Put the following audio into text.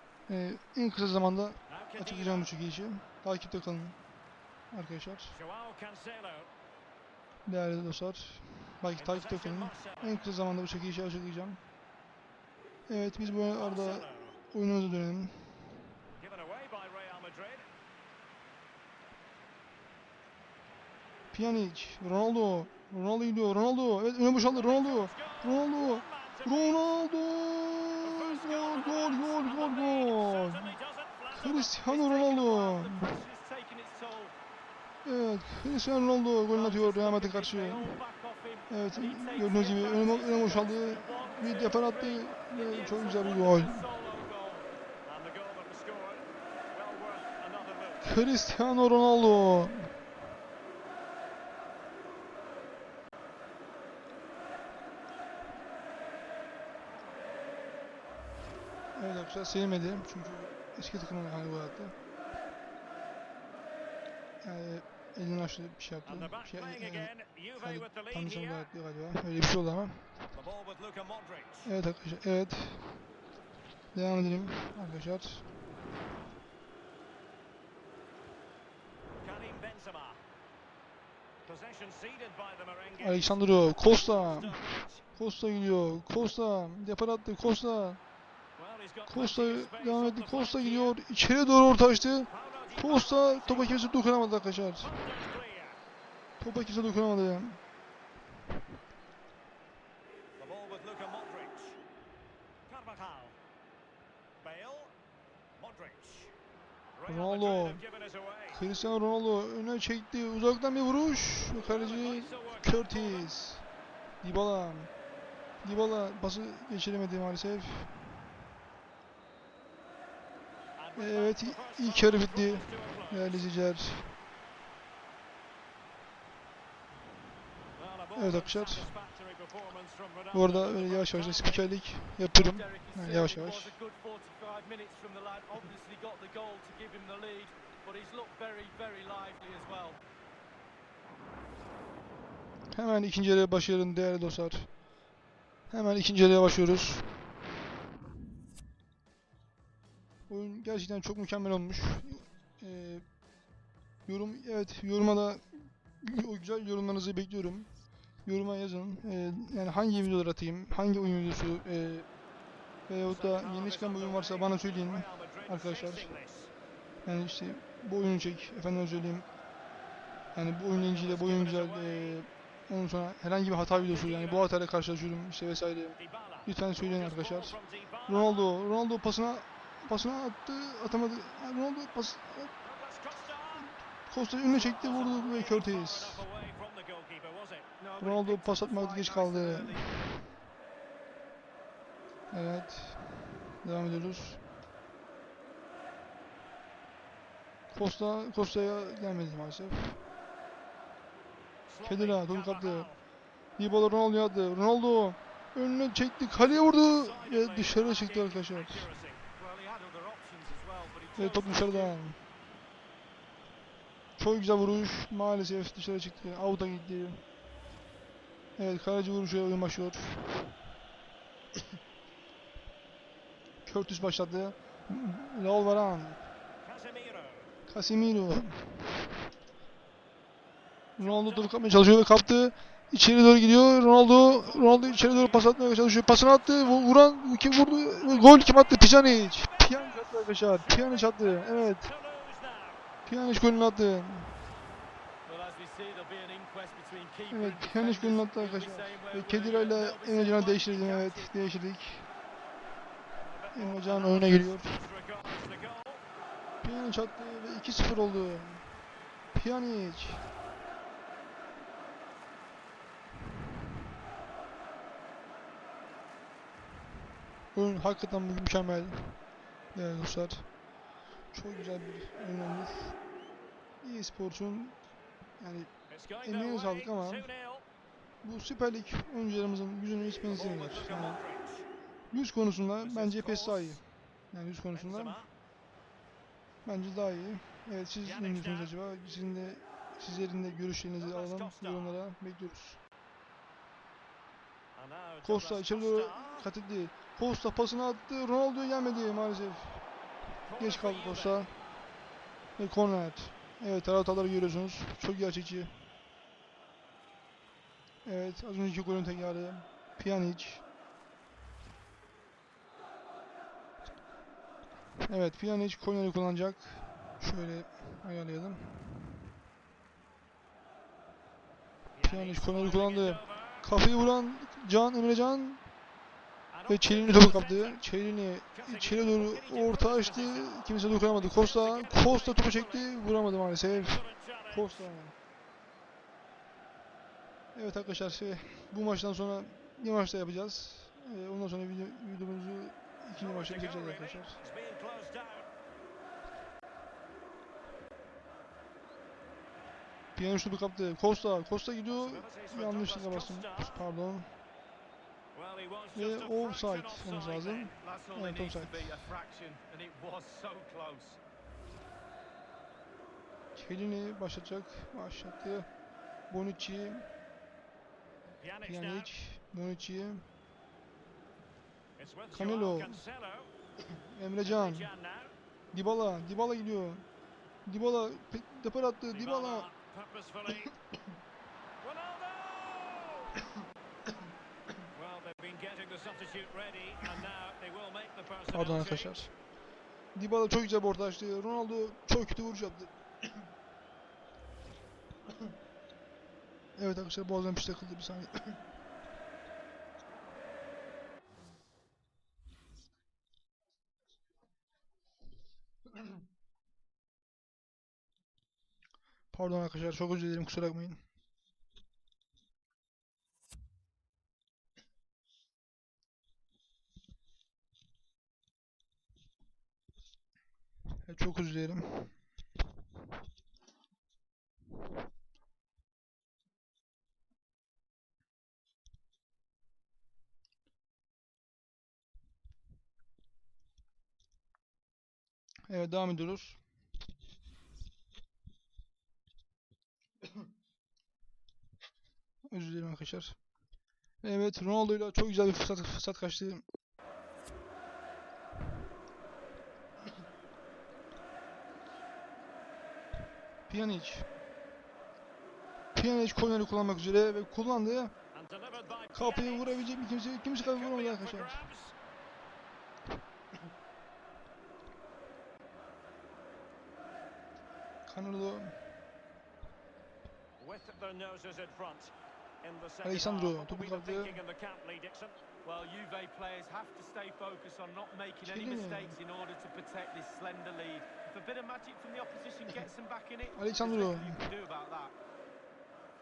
Ee, en kısa zamanda açıklayacağım bu çekilişi. Takipte kalın arkadaşlar. Değerli dostlar. Belki takipte kalın. En kısa zamanda bu çekilişi açıklayacağım. Evet biz bu arada oyunumuza dönelim. Pjanic, Ronaldo, Ronaldo gidiyor, Ronaldo, evet öne boşaldı, Ronaldo, Ronaldo, Ronaldo, gol, gol, gol, gol, gol. Cristiano Ronaldo. Evet, Cristiano Ronaldo golünü atıyor Real Madrid'e karşı. Evet, gördüğünüz gibi öne, öne boşaldı, bir defa attı çok güzel bir gol. Cristiano Ronaldo. Evet arkadaşlar sevmedi çünkü eski takımın hani bu hayatta. Yani elini açtı bir şey yaptı. Bir şey, yani, here. gayet galiba. Öyle bir şey oldu ama. Evet arkadaşlar evet. Devam edelim arkadaşlar. Alexandro Costa. Costa gidiyor. Costa. Depar attı. Costa. Costa devam etti. Costa gidiyor. İçeri doğru orta açtı. Bala. topa kimse dokunamadı arkadaşlar. Topa kimse dokunamadı. Bale. Modric. Ronaldo. Cristiano Ronaldo öne çekti. Uzaktan bir vuruş. Kaleci Curtis. Dybala. Dybala pası geçiremedi maalesef. And with Evet ilk yarı bitti. Değerli izleyiciler. Evet arkadaşlar. Bu arada böyle yavaş yavaş spikerlik yapıyorum. Yani yavaş yavaş. a good 45 minutes from the lad. Obviously got the goal to give him the lead, but he's looked very, very lively as well. Hemen ikinci yarıya başlayalım değerli dostlar. Hemen ikinci yarıya başlıyoruz. Oyun gerçekten çok mükemmel olmuş. Ee, yorum evet yoruma da o güzel yorumlarınızı bekliyorum. Yoruma yazın. Ee, yani hangi videolar atayım, hangi oyun videosu e, veyahut da yeni çıkan bir oyun varsa bana söyleyin. Arkadaşlar. Yani işte bu oyunu çek, efendim söyleyeyim. Yani bu oyunla ilgili bu oyun güzel. Ee, ondan sonra herhangi bir hata videosu yani bu hatayla karşılaşıyorum işte vesaire. Lütfen söyleyin arkadaşlar. Ronaldo, Ronaldo pasına pasına attı, atamadı. Ronaldo pas Douglas Costa. Costa önüne çekti, vurdu ve Curtis. Ronaldo pas atmakta geç kaldı. Evet. Devam ediyoruz. Costa, Costa'ya gelmedi maalesef. Kedira, topu kaptı. Dybala Ronaldo'ya attı. Ronaldo önüne çekti, kaleye vurdu ve dışarı çıktı arkadaşlar. Chose top to dışarıdan. Çok güzel vuruş. Maalesef dışarı çıktı. Out'a gitti. Evet kaleci vuruşu oyun başlıyor. Curtis başladı. Raul Varane. Casemiro. Ronaldo topu kapmaya çalışıyor ve kaptı. İçeri doğru gidiyor. Ronaldo Ronaldo içeri doğru pas atmaya çalışıyor. Pasını attı. Vu- Vuran kim vurdu? Gol kim attı? Pjanic. Pjanic attı arkadaşlar. Pjanic attı. Evet. Pjanic golünü attı. Evet, Pjanic golünü attı arkadaşlar. Ve Kedira ile Emrecan'ı değiştirdim. Evet, değiştirdik. Emrecan oyuna giriyor. Pjanic attı ve 2-0 oldu. Pjanic. Oyun hakikaten mü- mükemmel. Değerli dostlar. Çok güzel bir oyun olmuş. İyi sportun yani way. sağlık ama 2-0. bu Süper Lig oyuncularımızın yüzünü hiç benzemiyor. Yani yüz konusunda bence PES daha iyi. Yani yüz konusunda bence daha iyi. Evet siz ne diyorsunuz acaba? Sizin de sizlerin de görüşlerinizi alalım yorumlara bekliyoruz. Costa içeri doğru kat. Costa pasını attı. Ronaldo'ya gelmedi maalesef. Geç kaldı. Costa. Ve corner. Evet taraftarları görüyorsunuz. Çok gerçekçi. Evet az önceki golün tekrarı. Pjanic. Evet Pjanic corneri kullanacak. Şöyle ayarlayalım. Pjanic corneri kullandı. Kafayı vuran Can Emrecan ve Çelini topu kaptı. Çelini içeri doğru orta açtı. Kimse dokunamadı. Costa, Costa topu çekti. Vuramadı maalesef. Costa. Evet arkadaşlar şey, bu maçtan sonra bir maçta yapacağız. Ee, ondan sonra video, videomuzu ikinci maçta bitireceğiz arkadaşlar. Piyano topu kaptı. Costa, Costa gidiyor. Yanlışlıkla bastım. Pardon. Ve offside olması lazım. to offside. Çelini başlatacak. Başlattı. Bonucci, Pjanic Bonucci, Canelo. Emrecan. Dybala, Dybala gidiyor. Dybala depar attı. Dybala purposefully. Ronaldo! well, they've been getting the substitute ready and now they will make the personality. Adana Kaşar. Dybala çok güzel bir orta açtı. Ronaldo çok kötü vuruş yaptı. evet arkadaşlar boğazdan bir takıldı bir saniye. Pardon arkadaşlar çok özür dilerim kusura bakmayın. Evet, çok özür dilerim. Evet devam ediyoruz. Özür dilerim arkadaşlar. Evet Ronaldo'yla çok güzel bir fırsat, fırsat kaçtı. Pjanic. Pjanic korneri kullanmak üzere ve kullandı. Kapıyı vurabilecek mi kimse? Kimse kapıyı vuramadı arkadaşlar. Canelo With their noses in front in the second Alexandro, half. What be the kaptı. thinking in the camp, Lee Well, Juve players have to stay focused on not making any mistakes in order to protect this slender lead. If a bit of magic from the opposition gets them back in it, little you can do about that.